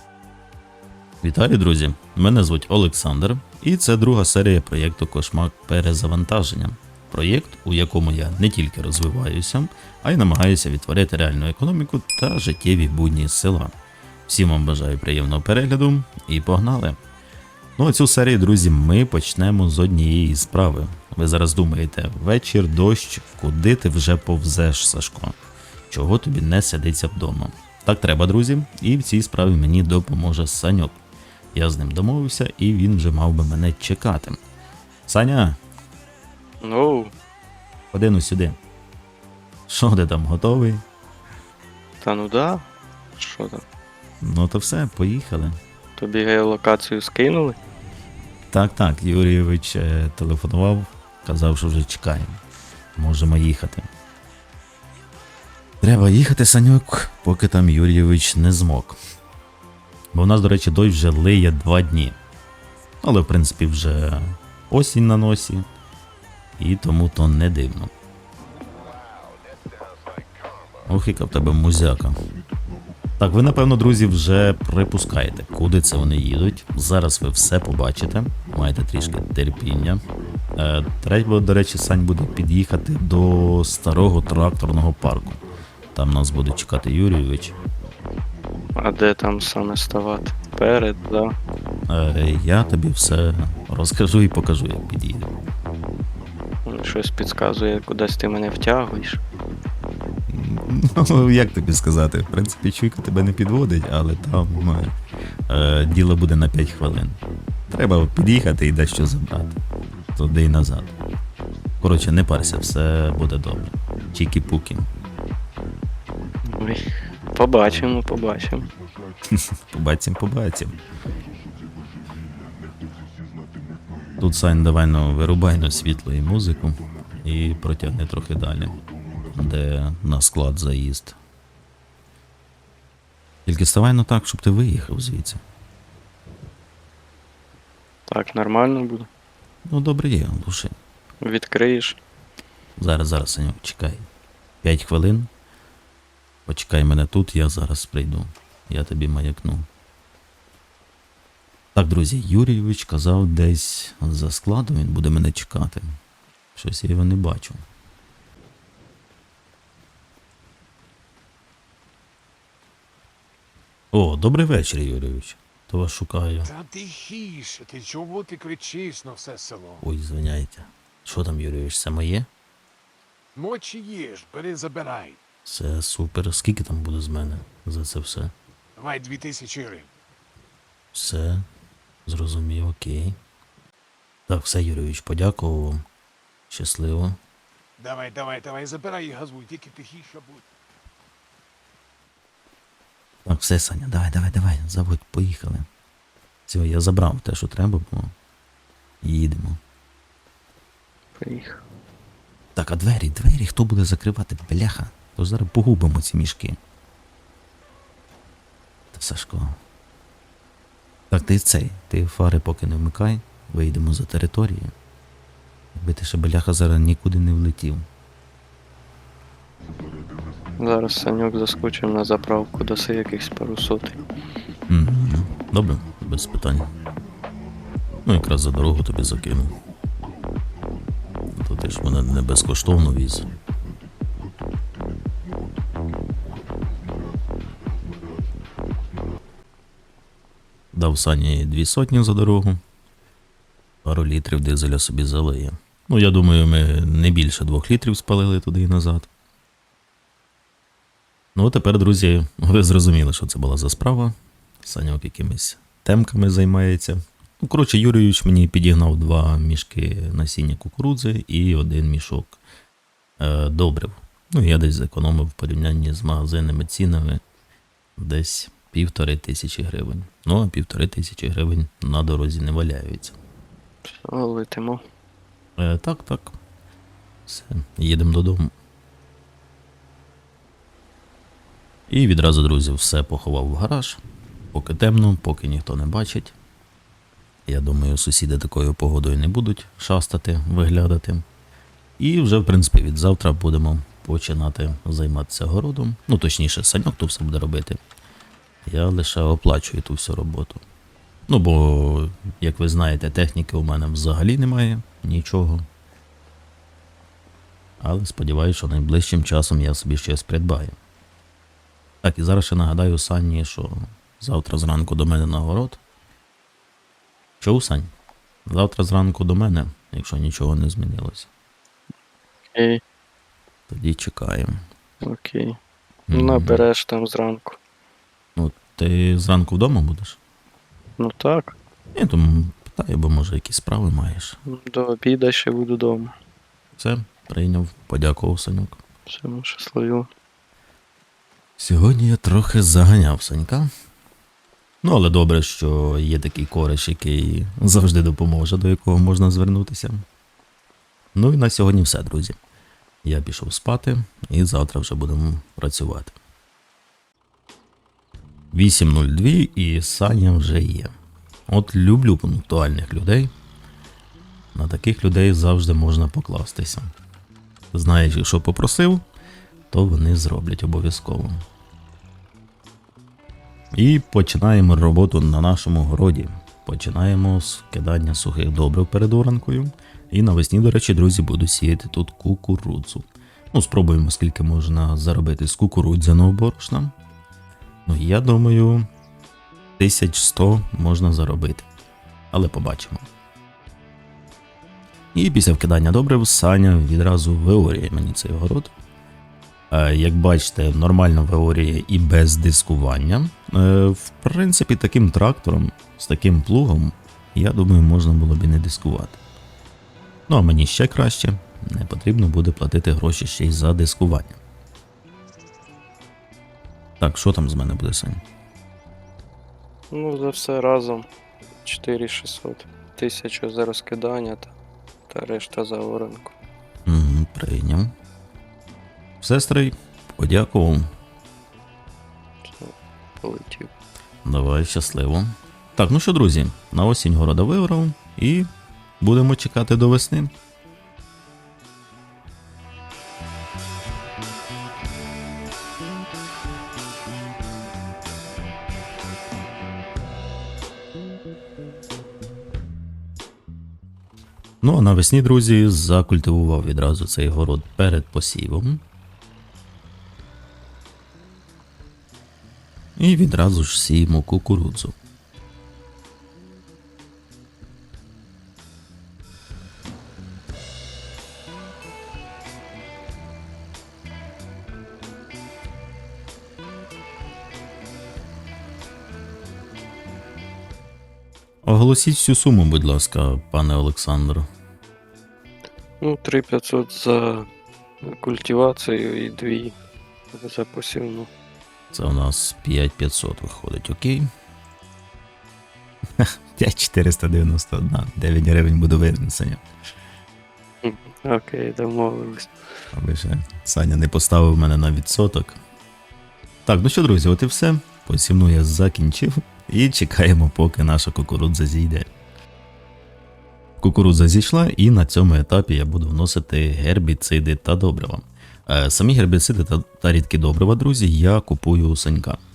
Вітаю, друзі! Мене звуть Олександр, і це друга серія проєкту Кошмак перезавантаження. Проєкт, у якому я не тільки розвиваюся, а й намагаюся відтворити реальну економіку та життєві будні села. Всім вам бажаю приємного перегляду і погнали! Ну, а цю серію, друзі, ми почнемо з однієї справи. Ви зараз думаєте, вечір, дощ, куди ти вже повзеш, Сашко? Чого тобі не сидиться вдома? Так треба, друзі, і в цій справі мені допоможе Саньок. Я з ним домовився, і він вже мав би мене чекати. Саня, Ну, ходи ну сюди. Що ти там готовий? та ну да. Що там? Ну то все, поїхали. Тобі геолокацію скинули? Так, так, Юрійович е, телефонував, казав, що вже чекаємо. Можемо їхати. Треба їхати, Саньок, поки там Юрійович не змог. Бо в нас, до речі, дощ вже лиє два дні. Але, в принципі, вже осінь на носі, і тому то не дивно. Ох, яка в тебе музяка. Так, ви, напевно, друзі, вже припускаєте, куди це вони їдуть. Зараз ви все побачите. Маєте трішки терпіння. Е, треба, до речі, Сань буде під'їхати до старого тракторного парку. Там нас буде чекати Юрійович. А де там саме ставати? Перед, да. Е, я тобі все розкажу і покажу, як під'їде. Щось підказує, кудись ти мене втягуєш. Ну, як тобі сказати? В принципі, чуйка тебе не підводить, але там е, е, діло буде на 5 хвилин. Треба під'їхати і дещо забрати. Туди і назад. Коротше, не парся, все буде добре. Чікі-пукі. Ой, побачимо, побачимо. Побачим, побачим. Тут Сань, давай ну, вирубай на світло і музику і протягни трохи далі, де на склад заїзд. Тільки ставай ну так, щоб ти виїхав звідси. Так, нормально буде. Ну, добре є, душі. Відкриєш. Зараз, зараз, Санюк, чекай. П'ять хвилин. Почекай мене тут, я зараз прийду. Я тобі маякну. Так, друзі, Юрійович казав десь за складом, він буде мене чекати. Щось я його не бачу. О, добрий вечір, Юрійович. То вас шукаю. Та тихіше, ти чому ти кричиш на все село? Ой, звиняйте. Що там, Юрійович, це моє? Мочі їж, бери забирай. Це супер. Скільки там буде з мене за це все? Давай дві тисячі гривень. Все, зрозумів, окей. Так, все, Юрійович, подякував вам. Щасливо. Давай, давай, давай, забирай і газуй, тільки тихіше будь. Так, все, Саня, давай, давай, давай, заводь, поїхали. Все, я забрав те, що треба було. Їдемо. Поїхав. Так, а двері, двері, хто буде закривати? Бляха. То зараз погубимо ці мішки. Та Сашко. Так, ти цей, ти фари поки не вмикай, вийдемо за територію. Якби ти ще бляха зараз нікуди не влетів. Зараз Санюк заскочив на заправку, даси якихось пару сотень. Мгм. Добре, без питань. Ну, якраз за дорогу тобі закину. То ти ж мене не безкоштовно віз. Дав Сані дві сотні за дорогу. Пару літрів дизеля собі залиє. Ну, я думаю, ми не більше двох літрів спалили туди і назад. Ну, а тепер, друзі, ви зрозуміли, що це була за справа. Саньок якимись темками займається. Ну, коротше, Юрійович мені підігнав два мішки насіння кукурудзи і один мішок е, добрив. Ну, я десь зекономив в порівнянні з магазинними цінами десь півтори тисячі гривень. Ну, а півтори тисячі гривень на дорозі не валяються. Летимо. Е, так, так. Все, їдемо додому. І відразу, друзі, все поховав в гараж. Поки темно, поки ніхто не бачить. Я думаю, сусіди такою погодою не будуть шастати, виглядати. І вже, в принципі, від завтра будемо починати займатися городом. Ну, точніше, саньок то все буде робити. Я лише оплачую ту всю роботу. Ну, бо, як ви знаєте, техніки у мене взагалі немає нічого. Але сподіваюся, що найближчим часом я собі щось придбаю. Так, і зараз ще нагадаю Санні, що завтра зранку до мене на город. Чув, Сань? Завтра зранку до мене, якщо нічого не змінилося. Окей, Тоді чекаємо. окей. Набереш там зранку. Ну, ти зранку вдома будеш? Ну так, Ні, тому питаю, бо може якісь справи маєш. до обіда ще буду вдома. Все, прийняв, подякував Санюк. Всьому щасливо. Сьогодні я трохи заганяв Санька. Ну, але добре, що є такий кореш, який завжди допоможе, до якого можна звернутися. Ну і на сьогодні все, друзі. Я пішов спати і завтра вже будемо працювати. 8.02 і Саня вже є. От люблю пунктуальних людей. На таких людей завжди можна покластися. Знаєш, що попросив, то вони зроблять обов'язково. І починаємо роботу на нашому городі. Починаємо з кидання сухих добрив перед оранкою. І навесні, до речі, друзі, буду сіяти тут кукурудзу. Ну, спробуємо, скільки можна заробити з кукурудзяного борошна. Ну, я думаю, 1100 можна заробити. Але побачимо. І після вкидання добрив Саня відразу виорює мені цей город. Е, Як бачите, нормально виорює і без дискування. Е, В принципі, таким трактором, з таким плугом, я думаю, можна було б і не дискувати. Ну а мені ще краще, не потрібно буде платити гроші ще й за дискування. Так, що там з мене буде, Сань? Ну, за все разом 4600. Тисячу за розкидання та, та решта за оранку. Угу, прийняв. Сестрий, подякував. Все, полетів. Давай, щасливо. Так, ну що, друзі, на осінь города виграв і будемо чекати до весни. Ну, а навесні, друзі, закультивував відразу цей город перед посівом. І відразу ж сіємо кукурудзу. Оголосіть всю суму, будь ласка, пане Олександр. Ну, 3500 за культивацію і 2 за посівну. Це у нас 5500 виходить, окей. 5491, 9 гривень буде винесення. Окей, домовились. Аби ще Саня не поставив мене на відсоток. Так, ну що, друзі, от і все. Посівну я закінчив і чекаємо, поки наша кукурудза зійде. Кукурудза зійшла, і на цьому етапі я буду вносити гербіциди та добрива. Е, Самі гербіциди та, та рідкі добрива, друзі, я купую у Санька.